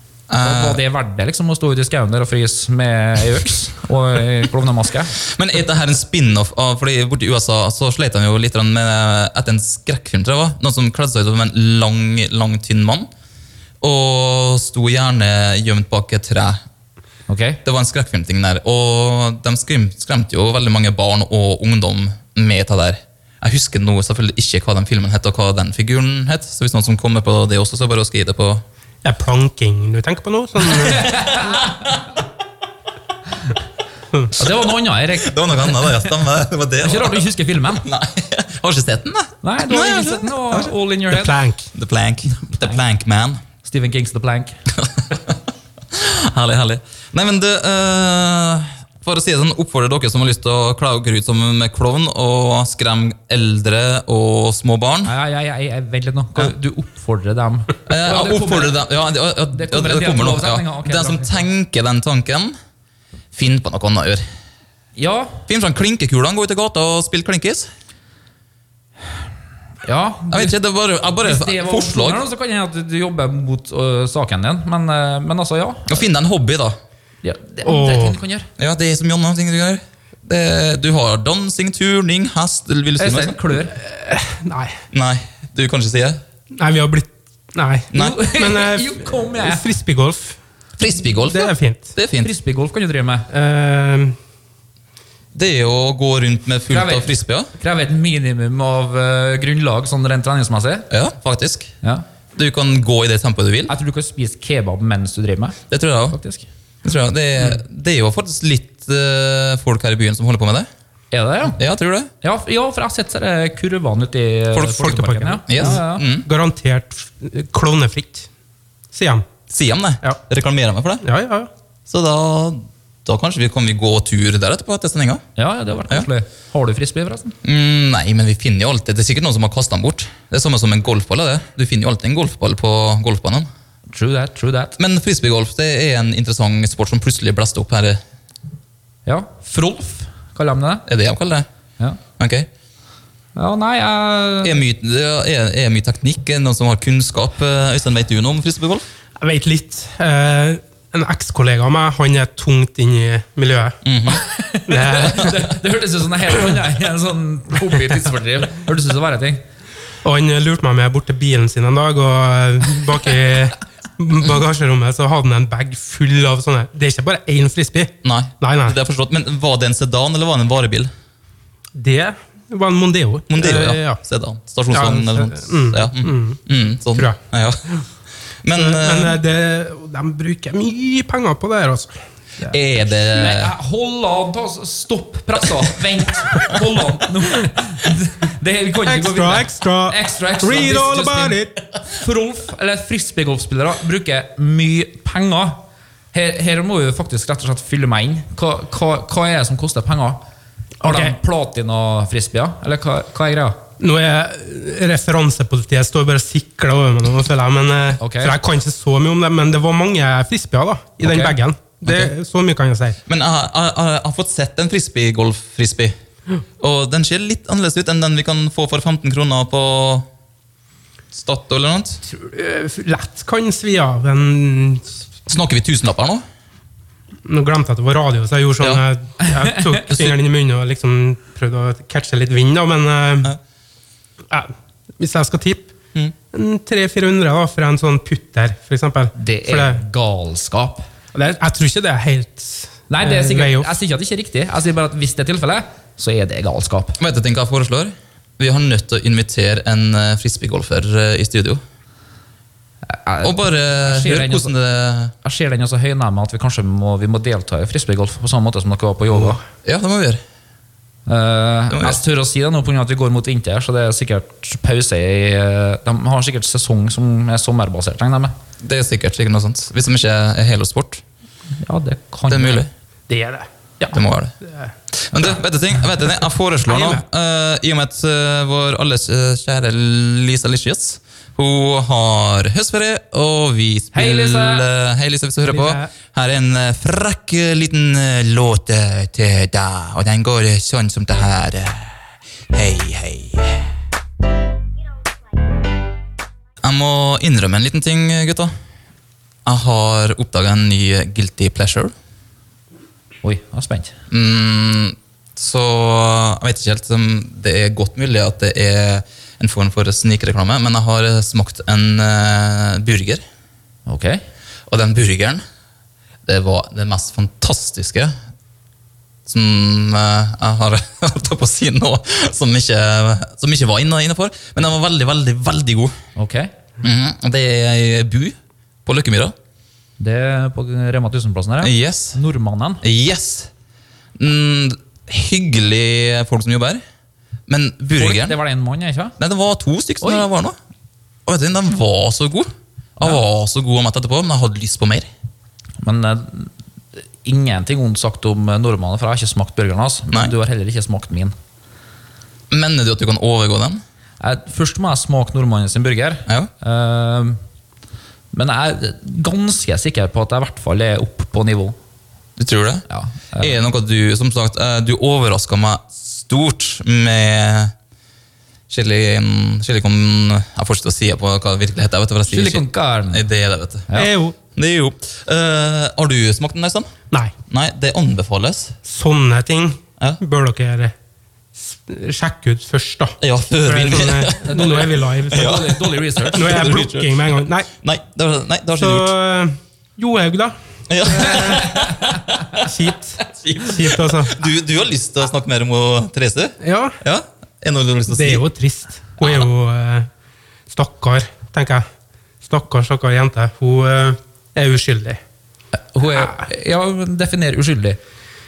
Eh, Var det verdt det, liksom, å stå ute i skauen der og fryse med ei øks og ei klovnemaske? Men er dette her en spin-off? av- Fordi Borti USA så slet han jo litt grann med eh, etter en skrekkfilm. tror jeg det var. Noen som kledde seg ut som en lang, lang, tynn mann. Og sto gjerne gjemt bak et tre. Ok? Det var en skrekkfilmting der. Og de skrem, skremte jo veldig mange barn og ungdom med det der. Jeg husker nå selvfølgelig ikke hva den filmen het, og hva den figuren het. Så hvis noen som kommer på det også, så bare å skrive det på Det er planking du tenker på nå? Sånn, Ja, det var noe annet, Erik. Det var noe annet, da. Ja, stemmer det. Det var det. Ikke da. rart du ikke husker filmen. Nei, jeg har ikke sett den, jeg. Nei, du har jeg ingen har sett den, ikke og All in your head. plank. The Plank. The Plank Man. Stephen Kings The Plank. Herlig, herlig. Nei, men det, eh, for å si det sånn, oppfordrer dere som har lyst til å klage ut som med klovn og skremme eldre og små barn. Nei, nei, nei, nei, vent litt nå. Du oppfordrer dem. Eh, jeg oppfordrer dem ja, det, ja, det, Det ja, kommer en det kommer nå. dialog- Ja. setninger, ok, Den som bra. tenker den tanken, finn på noe annet å gjøre. Ja, Finn fram klinkekulene, gå ut i gata og spill klinkis. ja. Jeg vet ikke, det er bare, jeg bare Hvis det var forslag. opsjoner, så kan det hende at du jobber mot øh, saken din. Men, øh, men altså, ja. Og Finn deg en hobby, da. ja det, det er ting Åh. du kan gjøre. Ja, det er som Jonna ting du gjør. Det, du har dansing, turning, hest vil du si noe? Øystein, klør. Eh, Nei. Nei, du kan ikke si det. Nei, vi har blitt Nei. Nei. Men eh, Jo, kom igjen. frisbeegolf, Frisbeegolf, det ja. er fint. Det er fint. Frisbeegolf kan du drive med. Eh, Det er jo å gå rundt med fullt Krever- av frisbeer. Krever et minimum av øh, grunnlag sånn rent treningsmessig. Ja, faktisk. Ja. Du kan gå i det tempoet du vil. Jeg tror du kan spise kebab mens du driver med. Det tror jeg også. faktisk. Det, tror jeg. Det, er- det er jo faktisk litt eh, folk her i byen som holder på med det. Er det det, ja? Ja, jeg tror det. Ja, f- ja for jeg har sett disse kurvene ute i øh, Folk- Folkeparken, Ja. Yes. Ja, ja, ja. Mm. garantert f- klovnefritt, sier han. Sier de det? Ja. Reklamerer meg for det? Ja, ja, ja. Så da, da kanskje vi kan vi gå tur der etterpå etter sendinga? ja, ja, det har vært Ja. koselig. Har du frisbee, forresten? Mm, nei, men vi finner jo alltid Det er sikkert noen som har kasta den bort. Det er samme som en golfball. er det. Du finner jo alltid en golfball på golfbanen. True that, true that. Men frisbeegolf det er en interessant sport som plutselig blåste opp her. Ja. Frolf, kaller de det. Er det det de kaller det? Ja, Ok. ja nei, jeg Er mye, er, er mye teknikk? Er det noen som har kunnskap? Eh, Øystein, vet du noe om frisbeegolf? Jeg vet litt. Eh, en ekskollega av meg, han er tungt inne i miljøet. Mhm. det, Det, det hørtes ut som det hele hånda i en sånn hobby tidsfordriv. Hørtes ut som verre ting. og han lurte meg med bort til bilen sin en dag, og eh, bak i bagasjerommet så hadde han en bag full av sånne. Det er ikke bare én frisbee. Nei. Nei, nei. Det har jeg forstått. Men Var det en sedan eller var det en varebil? Det var en Mondeo. Mondeo, Eh, ja. Sedan. Stasjonsvogn Ja, eller noe sånt. Ja. Mm. Mm, sånn. Tror jeg. Ja. Men, Men eh, det, de bruker mye penger på det her, altså. eh, er det Nei, jeg- Hold an, ta, stopp pressa. Vent. Hold an. Nå. Det her kan ikke gå Extra, videre. extra. Extra, extra. Read This all just about in. it! Frolf, eller frisbeegolfspillere, bruker mye penger. Her, her må vi faktisk rett og slett fylle meg inn. Hva, hva, hva er det som koster penger? Har de Ok. platina-frisbeer, eller hva, hva er greia? Nå er referansepolitiet står bare og sikler over meg nå, føler jeg. Men, eh, Ok. For jeg kan ikke så mye om det, men det var mange frisbeer da, i den Ok. bagen. Det, Så mye kan jeg si. Men jeg, jeg, jeg, jeg har fått sett en frisbeegolf-frisbee. Og den ser litt annerledes ut enn den vi kan få for 15 kroner på Statoil eller noe. Tror du, eh, Lett kan svi av en Snakker vi tusenlapper nå? Nå glemte jeg at det var radio, så jeg gjorde sånn Ja. eh, Jeg tok fingeren inn i munnen og liksom prøvde å catche litt vind, da, men eh, eh, Hvis jeg skal tippe Mm. en 300-400 da, for en sånn putter, for eksempel. Det For er galskap. det, jeg tror ikke det er helt Nei, det er eh, sikkert, vei opp. jeg sier ikke at det ikke er riktig. Jeg sier bare at hvis det er tilfellet, så er det galskap. Vet du ting jeg foreslår? Vi har nødt til å invitere en eh, frisbeegolfer eh, i studio. Og Jeg, bare ser hør den også. hvordan det jeg ser den også høyne med at vi kanskje må, vi må delta i frisbeegolf på samme måte som dere var på yoga. Ja, det må vi gjøre. Eh, jeg tør å si det nå pga. at vi går mot vinter, så det er sikkert pause i eh, De har sikkert sesong som er sommerbasert, regner jeg med. Det er sikkert sikkert noe sånt. Hvis de ikke er helosport. Ja, det kan Det er mulig. Det er det. Det må være det. Men du, vet du ting? Vet du ting? Jeg foreslår nå, eh, i og med at eh, vår alles eh, kjære Lisa Lischius hun har høstferie, og vi Hei, spiller Lise! Hei, Lise, hvis du hører på. Lise. Her er en eh, frekk eh, liten eh, låt eh, til deg, og den går eh, sånn som det her. eh. Hei, hei. Jeg må innrømme en liten ting, gutta. Jeg har oppdaga en ny eh, guilty pleasure. Oi, jeg er spent. Mm, så jeg vet ikke helt om det er godt mulig at det er en form for snikreklame, men jeg har eh, smakt en eh, burger. Ok. Og den burgeren, det var det mest fantastiske som eh, jeg har holdt på å si nå, som ikke, som ikke var innafor. Men den var veldig, veldig, veldig god. ok Mhm, og Det er ei bu på Løkkemyra. Det er på Rema 1000-plassen her, ja. Yes. Nordmannen. Yes! Mm, hyggelig folk som jobber her. Men burgeren Det var det en mann, ikke sant? Nei, det var to stykker Oi. når jeg var nå. Og vet du, den var så god. Jeg var så god og mett etterpå, men jeg hadde lyst på mer. Men eh, ingenting ondt sagt om eh, nordmannen, for jeg har ikke smakt burgeren hans. Nei. Men du har heller ikke smakt min. Mener du at du kan overgå den? Jeg, først må jeg smake nordmannen sin burger. Ja. Eh, men jeg er ganske sikker på at jeg i hvert fall er opp på nivå. Du tror det? Ja. Er det noe du Som sagt, eh, du overraska meg stort med chili Chili con Jeg får ikke til å si det på hva det virkelig heter. Vet du, for jeg sier Chili con chi- carne. Nei, Det er det, vet du. Ja. Jeg er jo Det er jo. Eh, har du smakt den, Øystein? Nei. Nei, det anbefales. Sånne ting Ja. bør dere eh, s- sjekke ut først, da. Ja, før For vi- det er sånn, eh, Nå nå er vi live. Så. Dårlig, dårlig research. Nå er jeg blokking med en gang. Nei, Nei, det har, nei, det har så ikke du gjort. eh, Johaug, da. Ja. Kjipt. Kjipt, altså. Du, du har lyst til å snakke mer om hun, Therese? Ja, Ja? Er det noe du har lyst til å si? det er jo trist. Hun er jo eh, stakkar, tenker jeg. Stakkar, stakkar jente. Hun eh, er uskyldig. Hun er, ja, men definer uskyldig.